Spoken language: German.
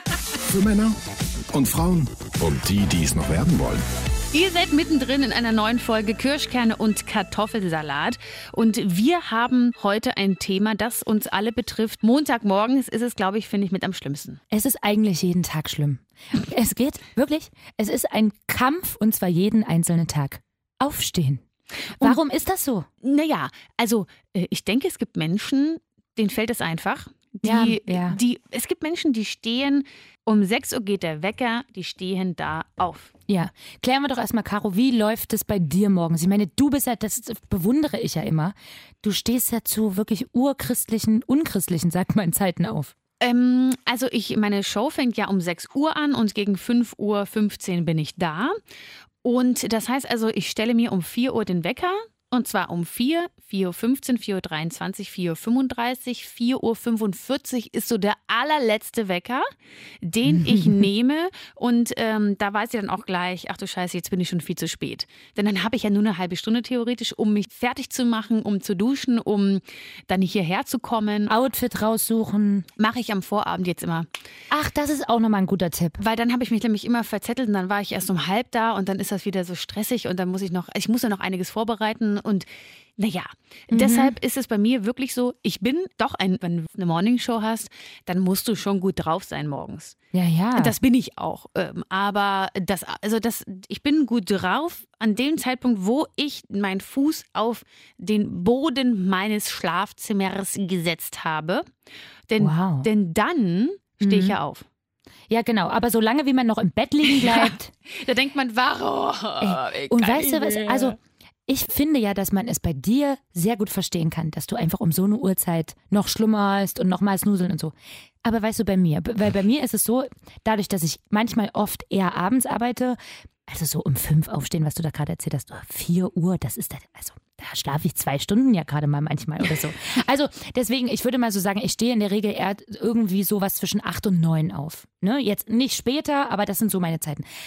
Für Männer und Frauen und die, die es noch werden wollen. Ihr seid mittendrin in einer neuen Folge Kirschkerne und Kartoffelsalat. Und wir haben heute ein Thema, das uns alle betrifft. Montagmorgens ist es, glaube ich, finde ich, mit am schlimmsten. Es ist eigentlich jeden Tag schlimm. Es geht wirklich, es ist ein Kampf und zwar jeden einzelnen Tag. Aufstehen. Warum ist das so? Naja, also äh, ich denke, es gibt Menschen, denen fällt es einfach. Die, Ja, ja. Die, es gibt Menschen, die stehen, um 6 Uhr geht der Wecker, die stehen da auf. Ja, klären wir doch erstmal, Caro, wie läuft es bei dir morgens? Ich meine, du bist ja, das bewundere ich ja immer. Du stehst ja zu wirklich urchristlichen, unchristlichen, sagt man, Zeiten auf. Ähm, also ich, meine Show fängt ja um 6 Uhr an und gegen 5.15 Uhr bin ich da. Und das heißt also, ich stelle mir um 4 Uhr den Wecker. Und zwar um 4, 4.15 Uhr, 4.23 Uhr, 4.35 Uhr, 4.45 Uhr ist so der allerletzte Wecker, den ich nehme. Und ähm, da weiß ich dann auch gleich, ach du Scheiße, jetzt bin ich schon viel zu spät. Denn dann habe ich ja nur eine halbe Stunde theoretisch, um mich fertig zu machen, um zu duschen, um dann hierher zu kommen. Outfit raussuchen. Mache ich am Vorabend jetzt immer. Ach, das ist auch nochmal ein guter Tipp. Weil dann habe ich mich nämlich immer verzettelt und dann war ich erst um halb da und dann ist das wieder so stressig und dann muss ich noch, ich muss ja noch einiges vorbereiten und naja, deshalb ist es bei mir wirklich so, ich bin doch ein, wenn du eine Morningshow hast, dann musst du schon gut drauf sein morgens. Ja, ja. Das bin ich auch. Ähm, aber das, also das, ich bin gut drauf an dem Zeitpunkt, wo ich meinen Fuß auf den Boden meines Schlafzimmers gesetzt habe. Denn, Wow. denn dann stehe ich ja auf. ja, genau. Aber solange wie man noch im Bett liegen bleibt. Da denkt man, warum? Ey, und weißt du was? Also, ich finde ja, dass man es bei dir sehr gut verstehen kann, dass du einfach um so eine Uhrzeit noch schlummerst und nochmal snuseln und so. Aber weißt du, bei mir, weil bei mir ist es so, dadurch, dass ich manchmal oft eher abends arbeite, also so um fünf aufstehen, was du da gerade erzählt hast, oder vier Uhr, das ist, da- also da schlafe ich zwei Stunden ja gerade mal manchmal oder so. Also deswegen, ich würde mal so sagen, ich stehe in der Regel eher irgendwie sowas zwischen acht und neun auf. Ne? Jetzt nicht später, aber das sind so meine Zeiten.